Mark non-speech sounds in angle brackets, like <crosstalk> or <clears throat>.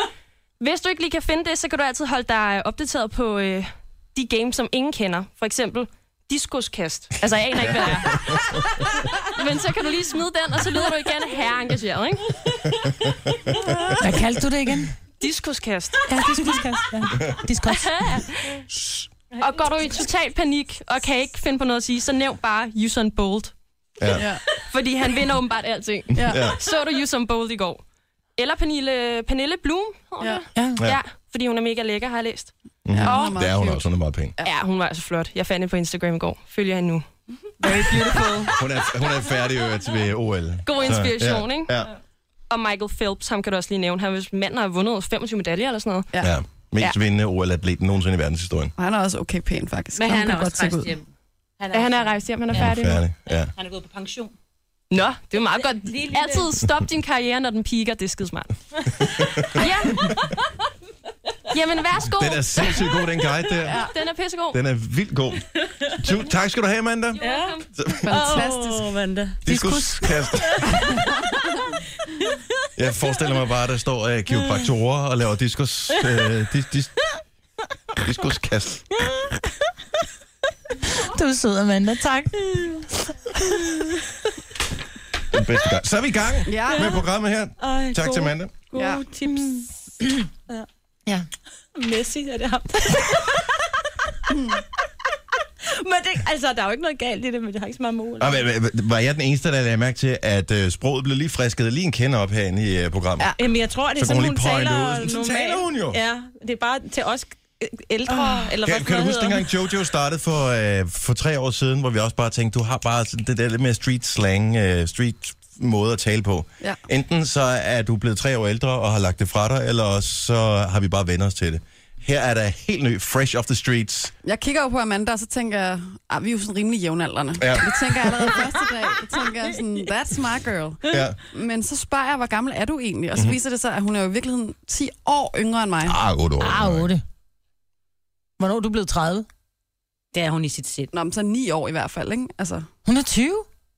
Hvis du ikke lige kan finde det, så kan du altid holde dig opdateret på øh, de games, som ingen kender. For eksempel diskoskast. Altså, jeg aner ikke, hvad det er. Men så kan du lige smide den, og så lyder du igen herre engageret, ikke? Hvad kaldte du det igen? Diskoskast. Ja, diskoskast. Ja. <laughs> Diskoskast. Og går du i total panik, og kan ikke finde på noget at sige, så nævn bare Usain Bolt. Ja. Fordi han vinder åbenbart alting. Ja. Ja. Så du Usain Bolt i går? Eller Pernille, Pernille Blum, Ja. ja. Ja. ja. fordi hun er mega lækker, har jeg læst. Og Mhm. meget Det er hun cute. også, hun er meget pæn. Ja, Mhm. hun var altså flot. Jeg fandt hende på Instagram i går. Følger hende nu. Very beautiful. Hun er, hun er færdig i øvrigt ved OL. God inspiration, ja. ikke? Ja. Og Michael Phelps, ham kan du også lige nævne. Han hvis manden har vundet 25 medaljer eller sådan noget. Ja. ja. Mest vindende OL-atlet nogensinde i verdenshistorien. Og han er også okay pæn, faktisk. Men Han han kan er også se rejst ud. hjem. Ja, han er rejst hjem, han er færdig nu. Færdig, ja. Han er gået på pension. Nå, det er meget godt. Lige lidt. Altid stop din karriere, når den piker. Det er <laughs> skidesmart. ja. Jamen, værsgo. Den er sindssygt god, den guide der. Den er pissegod. Den er vildt god. Tu- tak skal du have, Amanda. Ja. Fantastisk. Åh, Amanda. Diskuskast. Jeg forestiller mig bare, at der står uh, kiropraktorer og laver diskus, uh, dis, dis, diskuskast. Du er sød, Amanda. Tak. Den bedste gang. Så er vi i gang Ja. med programmet her. Ej, Tak til gode- Amanda. Gode Ja. ja. <clears throat> tips. ja. Ja. Messi er det ham. <laughs> men det, altså, der er jo ikke noget galt i det, men det har ikke så meget mål. Og, hva- hva- var jeg den eneste, der lagde mærke til, at uh, sproget blev lige frisket lige en kende op herinde i uh, programmet? Ja. Jamen, jeg tror, det er Så kan sådan, hun hun, lige pøjle taler ud. Sådan taler hun jo. Ah. Ja, det er bare til os ældre, oh. eller Kan, hvad kan du sådan noget huske hedder. dengang Jojo startede for, øh, for tre år siden, hvor vi også bare tænkte, du har bare sådan det der lidt mere street slang, øh, street måde at tale på. Ja. Enten så er du blevet tre år ældre og har lagt det fra dig, eller også så har vi bare vendt os til det. Her er der helt ny, fresh off the streets. Jeg kigger jo på Amanda, og så tænker jeg, "Ah, vi er jo sådan rimelig jævnaldrende. Ja. Ja. Det tænker jeg allerede første dag. Jeg tænker jeg sådan, that's my girl. Ja. Mhm. Men så spørger jeg, hvor gammel er du egentlig? Og så viser det sig, at hun er jo i virkeligheden 10 år yngre end mig. Ah, otte år. Ah, 8. Hvornår er du blevet 30? Det er hun i sit sind. Nå, men så 9 år i hvert fald, ikke? Altså, Hun er 20.